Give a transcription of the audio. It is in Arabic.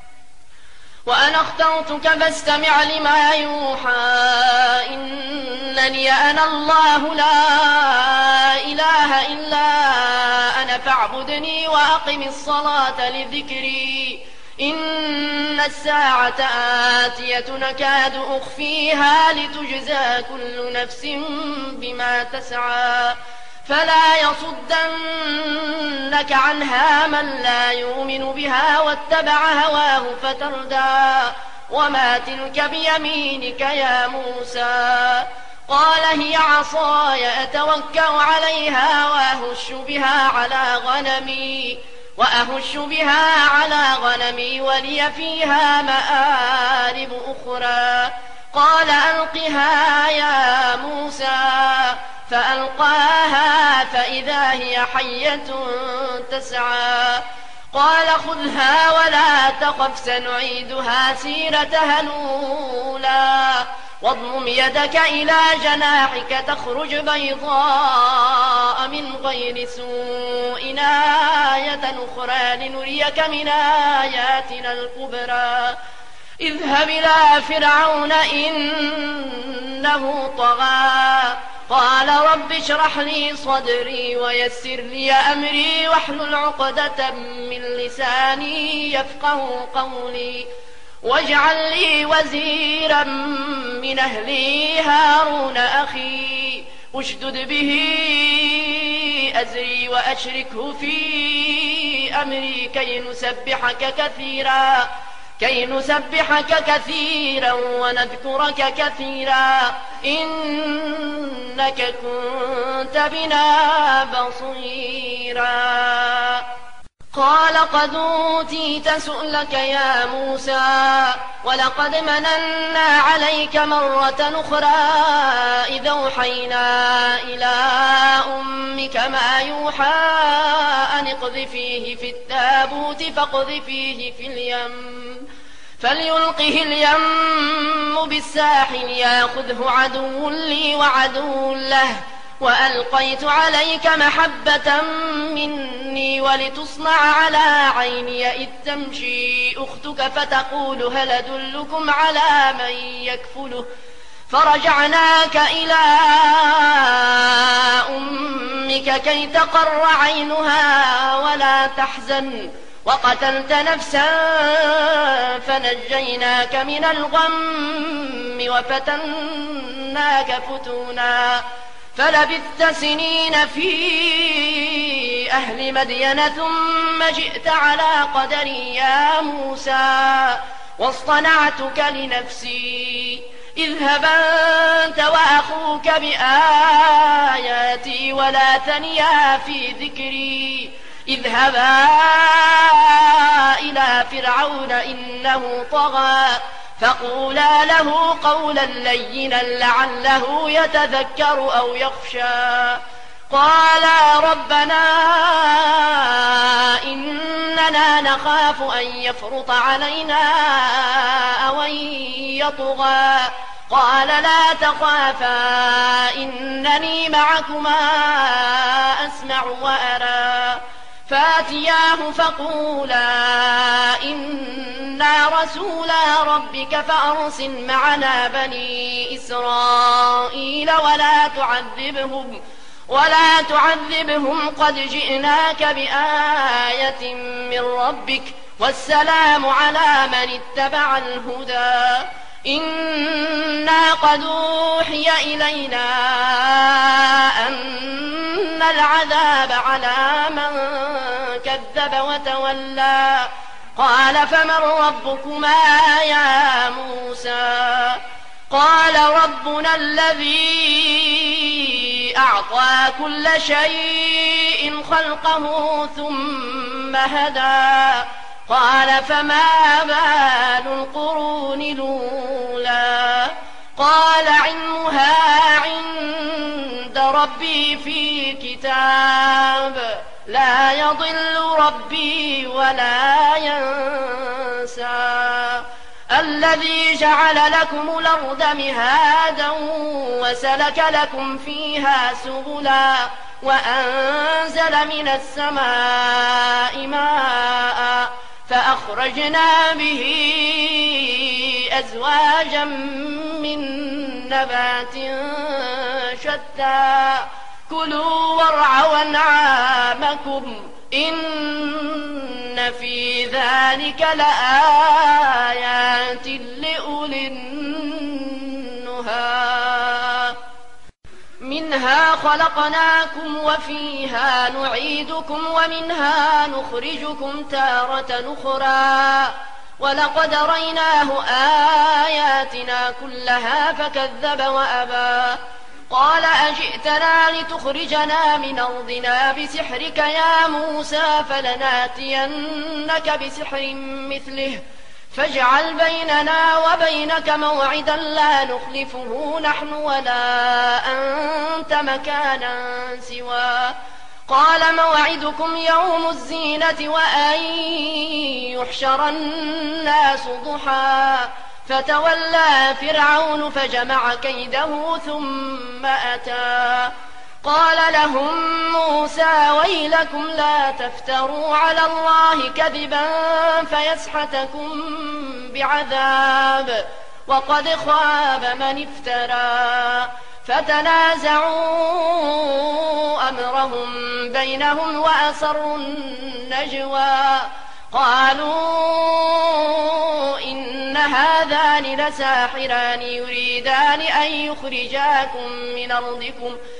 وأنا اخترتك فاستمع لما يوحى إنني أنا الله لا إله إلا أنا فاعبدني وأقم الصلاة لذكري. إن الساعة آتية نكاد أخفيها لتجزى كل نفس بما تسعى. فلا يصدنك عنها من لا يؤمن بها واتبع هواه فتردى. وما تلك بيمينك يا موسى. قال هي عصاي أتوكأ عليها وأهش بها على غنمي. وأهش بها على غنمي ولي فيها مآرب أخرى. قال ألقها يا موسى فألقاها فإذا هي حية تسعى. قال خذها ولا تخف سنعيدها سيرتها الأولى. واضمم يدك إلى جناحك تخرج بيضاء من غير سوء. آية أخرى لنريك من آياتنا الكبرى. اذهب إلى فرعون إنه طغى. قال رب اشرح لي صدري ويسر لي أمري واحلل عقدة من لساني يفقه قولي. واجعل لي وزيرا من أهلي هارون أخي أشدد به أزري وأشركه في أمري كي نسبحك كثيرا كي نسبحك كثيرا ونذكرك كثيرا. إنك كنت بنا بصيرا. قال قد أوتيت سؤلك يا موسى ولقد مننا عليك مرة أخرى إذا أوحينا إلى أمك ما يوحى أن اقذفيه في التابوت فاقذفيه في اليم فليلقه اليم بالساحل ياخذه عدو لي وعدو له وألقيت عليك محبة مني ولتصنع على عيني إذ تمشي أختك فتقول هل أدلكم على من يكفله؟ فرجعناك إلى أمك كي تقر عينها ولا تحزن وقتلت نفسا فنجيناك من الغم وفتناك فتونا. فلبثت سنين في أهل مدين ثم جئت على قدري يا موسى واصطنعتك لنفسي. اذهب أنت وأخوك بآياتي ولا ثنيا في ذكري. اذهبا إلى فرعون إنه طغى. فقولا له قولا لينا لعله يتذكر أو يخشى قالا ربنا إننا نخاف أن يفرط علينا أو أن يطغى قال لا تخافا إنني معكما أسمع وأرى فأتياه فقولا إنا رسولا ربك فأرسل معنا بني إسرائيل ولا تعذبهم ولا تعذبهم قد جئناك بآية من ربك والسلام على من اتبع الهدى إنا قد أوحي إلينا أن العذاب على من كذب وتولى. قال فمن ربكما يا موسى؟ قال ربنا الذي أعطى كل شيء خلقه ثم هدى. قال فما بال القرون الأولى؟ قال علمها عند ربي في كتاب. لا يضل ربي ولا ينسى. الذي جعل لكم الأرض مهادا وسلك لكم فيها سبلا وأنزل من السماء ماء فأخرجنا به أزواجا من نبات شتى. كلوا وارعوا أنعامكم إن في ذلك لآيات لأولي النهى. منها خلقناكم وفيها نعيدكم ومنها نخرجكم تارة أخرى. ولقد ريناه آياتنا كلها فكذب وأبى. قال أجئتنا لتخرجنا من أرضنا بسحرك يا موسى فلناتينك بسحر مثله. فاجعل بيننا وبينك موعدا لا نخلفه نحن ولا أنت مكانا سوى. قال موعدكم يوم الزينة وأن يحشر الناس ضحى. فتولى فرعون فجمع كيده ثم أتى. قال لهم موسى ويلكم لا تفتروا على الله كذبا فيسحتكم بعذاب. وقد خاب من افترى. فتنازعوا أمرهم بينهم وأسروا النجوى. قالوا إن هذان لساحران يريدان أن يخرجاكم من أرضكم